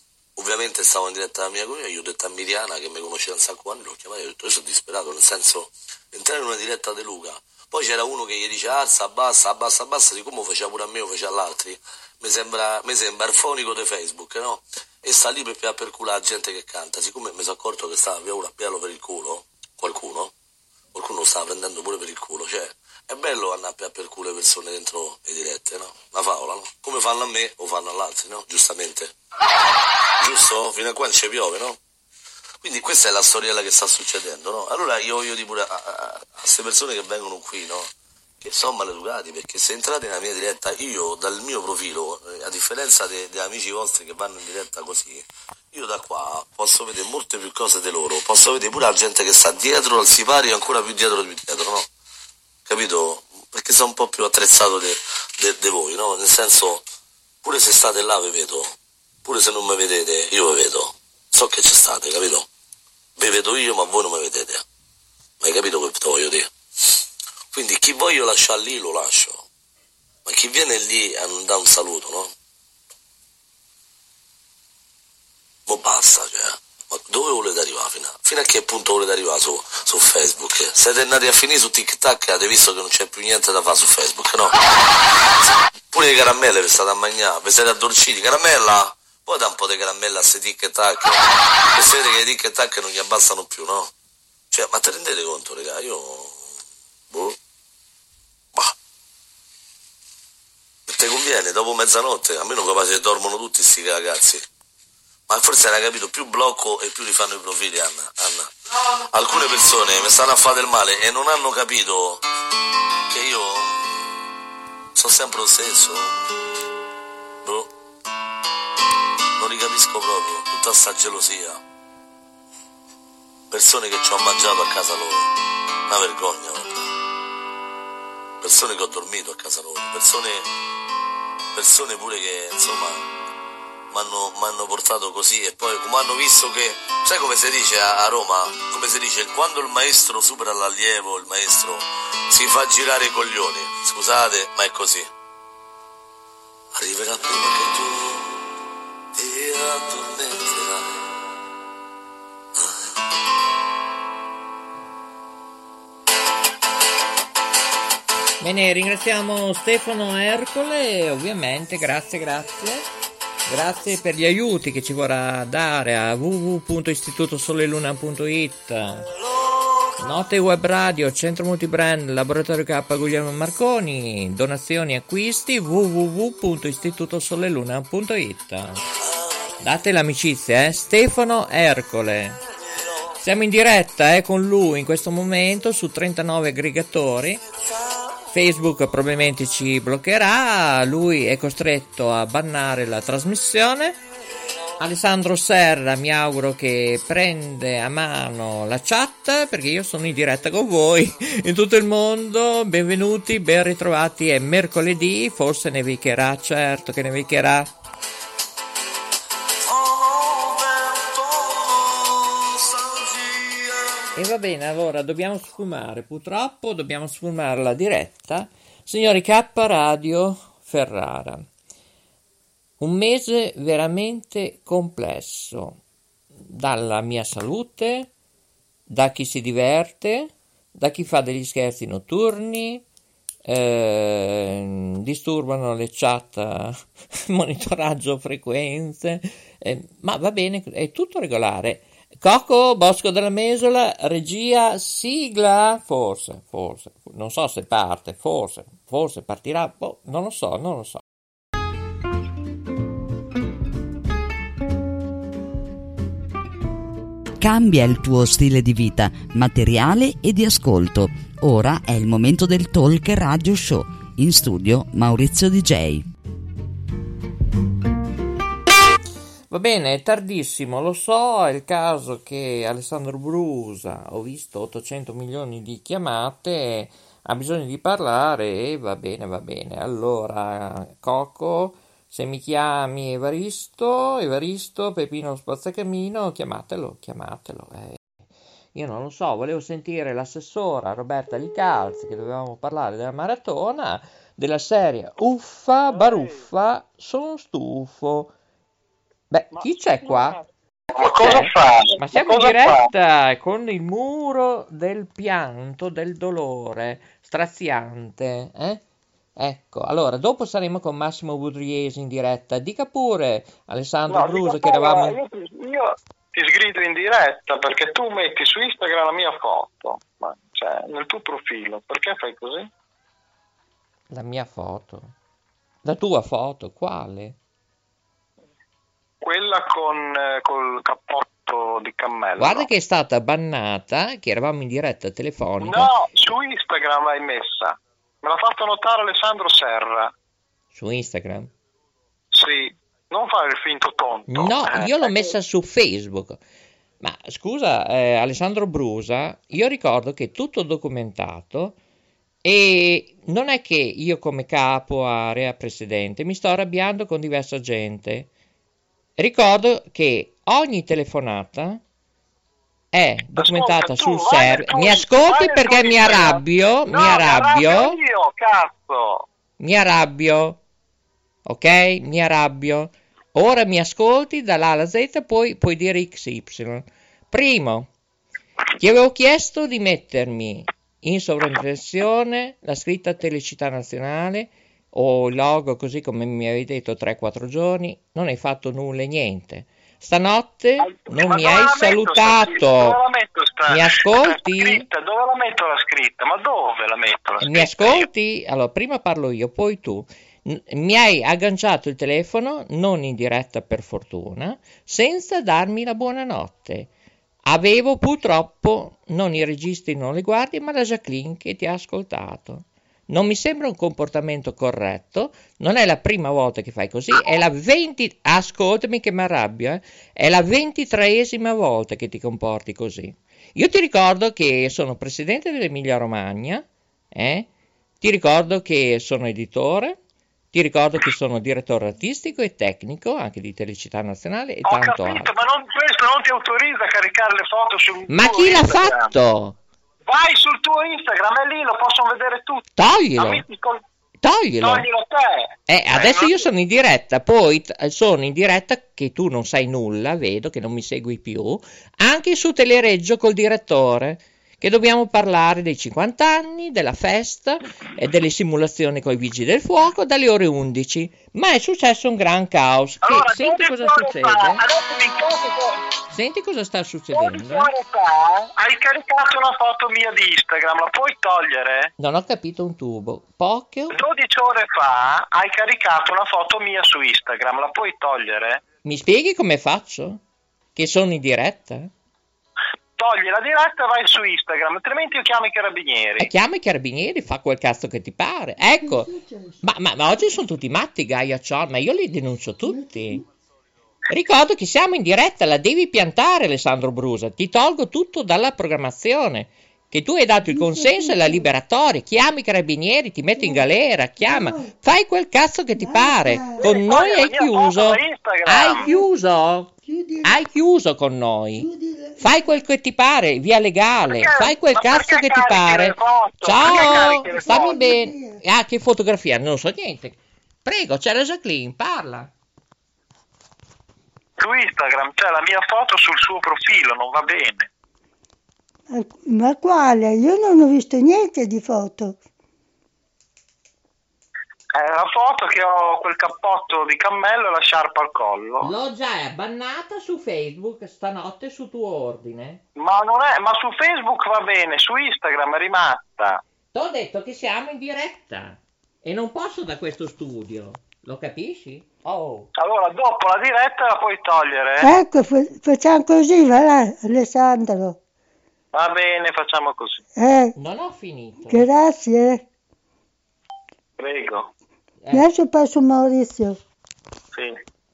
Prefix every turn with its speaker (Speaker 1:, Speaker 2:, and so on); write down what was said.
Speaker 1: Ovviamente stavo in diretta alla mia comunità, io ho detto a Miriana che mi conosceva un sacco anni, l'ho chiamata e ho detto io sono disperato, nel senso entrare in una diretta di Luca, poi c'era uno che gli dice alza, abbassa, abbassa, abbassa, di come faceva pure a me o faceva all'altri, mi sembra, mi sembra il fonico di Facebook, no? E sta lì per per culo la gente che canta, siccome mi sono accorto che stava via uno a piarlo per il culo, qualcuno, qualcuno lo stava prendendo pure per il culo, cioè è bello andare a per culo le persone dentro le dirette, no? Una favola, no? Come fanno a me o fanno all'altro, no? Giustamente. Giusto? Fino a qua non ci piove, no? Quindi questa è la storiella che sta succedendo, no? Allora io voglio dire pure a queste persone che vengono qui, no? Che sono maleducati, perché se entrate nella mia diretta, io dal mio profilo, eh, a differenza degli amici vostri che vanno in diretta così, io da qua posso vedere molte più cose di loro, posso vedere pure la gente che sta dietro al sipario, ancora più dietro di dietro, no? capito? Perché sono un po' più attrezzato di voi, no? Nel senso, pure se state là vi vedo, pure se non mi vedete, io vi vedo. So che ci state, capito? Vi vedo io, ma voi non mi vedete. Ma hai capito che voglio dire? Quindi chi voglio lasciare lì lo lascio. Ma chi viene lì a non dare un saluto, no? Ma basta, cioè. Ma dove volete arrivare fino a, fino a che punto volete arrivare su, su Facebook? Siete andati a finire su TikTok e avete visto che non c'è più niente da fare su Facebook, no? Pure le caramelle vi state a mangiare, vi siete addolciti, caramella? Poi da un po' di caramella a queste TikTok, e sapete che i TikTok non gli abbassano più, no? Cioè, ma te rendete conto, raga? Io... Boh. Te conviene, dopo mezzanotte, almeno capace che dormono tutti sti ragazzi. Ma forse hai capito, più blocco e più li fanno i profili, Anna. Anna. Alcune persone mi stanno a fare del male e non hanno capito che io sono sempre lo stesso. Bro. Non li capisco proprio, tutta sta gelosia. Persone che ci ho mangiato a casa loro. Una vergogna. Persone che ho dormito a casa loro. Persone, persone pure che, insomma, mi hanno portato così e poi come hanno visto che, sai come si dice a, a, Roma? Come si dice, quando il maestro supera l'allievo, il maestro si fa girare i coglioni, scusate, ma è così. Arriverà prima che tu ti addormenterai.
Speaker 2: Bene, ringraziamo Stefano Ercole, ovviamente, grazie, grazie. Grazie per gli aiuti che ci vorrà dare a www.istitutosoleluna.it Note Web Radio, Centro Multibrand, Laboratorio K Guglielmo Marconi, donazioni e acquisti www.istitutosoleluna.it Date l'amicizia, eh? Stefano Ercole. Siamo in diretta eh, con lui in questo momento su 39 aggregatori Facebook probabilmente ci bloccherà, lui è costretto a bannare la trasmissione. Alessandro Serra mi auguro che prende a mano la chat perché io sono in diretta con voi in tutto il mondo. Benvenuti, ben ritrovati. È mercoledì, forse nevicherà, certo che nevicherà. E va bene, allora dobbiamo sfumare, purtroppo dobbiamo sfumare la diretta. Signori K Radio Ferrara, un mese veramente complesso, dalla mia salute, da chi si diverte, da chi fa degli scherzi notturni, eh, disturbano le chat, monitoraggio frequenze, eh, ma va bene, è tutto regolare. Cocco, Bosco della Mesola, regia, sigla, forse, forse, non so se parte, forse, forse partirà, boh, non lo so, non lo so.
Speaker 3: Cambia il tuo stile di vita, materiale e di ascolto. Ora è il momento del Talk Radio Show. In studio Maurizio DJ.
Speaker 2: Va bene, è tardissimo, lo so, è il caso che Alessandro Brusa, ho visto 800 milioni di chiamate, ha bisogno di parlare e va bene, va bene. Allora, Coco, se mi chiami Evaristo, Evaristo, Pepino Spazzacamino, chiamatelo, chiamatelo. Eh. Io non lo so, volevo sentire l'assessora Roberta Licalzi che dovevamo parlare della maratona, della serie Uffa, Baruffa, sono stufo. Beh, ma chi c'è qua?
Speaker 4: Ma cosa fa?
Speaker 2: Ma siamo in diretta fa? con il muro del pianto, del dolore straziante, eh? Ecco, allora, dopo saremo con Massimo Budriesi in diretta. Dica pure, Alessandro no, Bruso, che eravamo...
Speaker 4: Io, io ti sgrido in diretta perché tu metti su Instagram la mia foto, ma, cioè, nel tuo profilo. Perché fai così?
Speaker 2: La mia foto? La tua foto? Quale?
Speaker 4: Quella con eh, col cappotto di cammello.
Speaker 2: Guarda che è stata bannata, che eravamo in diretta telefonica.
Speaker 4: No, su Instagram l'hai messa. Me l'ha fatto notare Alessandro Serra.
Speaker 2: Su Instagram?
Speaker 4: Sì, non fare il finto tonto.
Speaker 2: No, eh, io l'ho messa su Facebook. Ma scusa, eh, Alessandro Brusa, io ricordo che è tutto documentato e non è che io come capo, area, presidente, mi sto arrabbiando con diversa gente. Ricordo che ogni telefonata è documentata
Speaker 4: Ascolta,
Speaker 2: sul server. Mi ascolti perché mi arrabbio?
Speaker 4: No,
Speaker 2: mi arrabbio?
Speaker 4: Io, cazzo.
Speaker 2: Mi arrabbio. Ok? Mi arrabbio. Ora mi ascolti dall'A alla Z, poi puoi dire XY. Primo, ti avevo chiesto di mettermi in sovraimpressione la scritta Telecità Nazionale o il logo così come mi avevi detto 3-4 giorni, non hai fatto nulla e niente. Stanotte non
Speaker 4: ma
Speaker 2: mi hai salutato.
Speaker 4: Sta,
Speaker 2: mi ascolti?
Speaker 4: Scritta, dove la metto la scritta? Ma dove la metto la scritta?
Speaker 2: Mi ascolti? Allora, prima parlo io, poi tu. Mi hai agganciato il telefono, non in diretta per fortuna, senza darmi la buonanotte. Avevo purtroppo non i registri, non le guardie, ma la Jacqueline che ti ha ascoltato. Non mi sembra un comportamento corretto, non è la prima volta che fai così, è la 20... Ascoltami che mi arrabbio, eh? È la ventitreesima volta che ti comporti così. Io ti ricordo che sono presidente dell'Emilia Romagna, eh? Ti ricordo che sono editore, ti ricordo che sono direttore artistico e tecnico anche di Telecità Nazionale e
Speaker 4: Ho
Speaker 2: tanto
Speaker 4: capito,
Speaker 2: altro.
Speaker 4: ma non, questo non ti autorizza a caricare le foto sul
Speaker 2: Ma chi l'ha
Speaker 4: Instagram.
Speaker 2: fatto?
Speaker 4: Vai sul tuo Instagram, è lì, lo possono vedere tutti.
Speaker 2: Toglilo,
Speaker 4: col-
Speaker 2: toglilo.
Speaker 4: Toglilo te.
Speaker 2: Eh, adesso
Speaker 4: non-
Speaker 2: io sono in diretta, poi t- sono in diretta che tu non sai nulla, vedo che non mi segui più, anche su Telereggio col direttore, che dobbiamo parlare dei 50 anni, della festa e delle simulazioni con i vigili del fuoco dalle ore 11. Ma è successo un gran caos. Che-
Speaker 4: Allora,
Speaker 2: senti
Speaker 4: 12
Speaker 2: cosa succede?
Speaker 4: Fa, adesso mi che
Speaker 2: Senti cosa sta
Speaker 4: 12
Speaker 2: succedendo?
Speaker 4: ore fa hai caricato una foto mia di Instagram, la puoi togliere?
Speaker 2: Non ho capito un tubo. Poche?
Speaker 4: 12 ore fa hai caricato una foto mia su Instagram, la puoi togliere?
Speaker 2: Mi spieghi come faccio? Che sono in diretta?
Speaker 4: Togli la diretta e vai su Instagram, altrimenti io chiamo i
Speaker 2: E
Speaker 4: carabinieri.
Speaker 2: chiama i carabinieri, fa quel cazzo che ti pare. Ecco, ma, ma- ma oggi sono tutti matti, Gaia Ciò, ma io li denuncio tutti. Ricordo che siamo in diretta, la devi piantare Alessandro Brusa, ti tolgo tutto dalla programmazione. Che tu hai dato il consenso e la liberatoria, chiami i carabinieri, ti metti in galera, chiama, fai quel cazzo che ti pare. Con noi hai chiuso, hai chiuso, hai chiuso con noi. Fai quel che ti pare, via legale,
Speaker 4: Perché-
Speaker 2: fai quel cazzo che ti pare. Ciao,
Speaker 4: foto?
Speaker 2: bene. Ah, che fotografia, non so niente. Prego, c'è la Jacqueline, parla.
Speaker 4: Su Instagram c'è la mia foto sul suo profilo, non va bene.
Speaker 5: Ma quale? Io non ho visto niente di foto.
Speaker 4: È la foto che ho quel cappotto di cammello e la sciarpa al collo.
Speaker 2: L'ho già bannata su Facebook stanotte su tuo ordine.
Speaker 4: Ma non è, ma su Facebook va bene, su Instagram è rimasta.
Speaker 2: T'ho detto che siamo in diretta e non posso da questo studio. Lo capisci? Oh.
Speaker 4: Allora, dopo la diretta la puoi togliere.
Speaker 5: Ecco, fa- facciamo così, va là, Alessandro.
Speaker 4: Va bene, facciamo così.
Speaker 5: Eh,
Speaker 2: Non ho finito.
Speaker 5: grazie.
Speaker 4: Prego.
Speaker 2: Eh,
Speaker 5: Adesso passo Maurizio.
Speaker 4: Sì.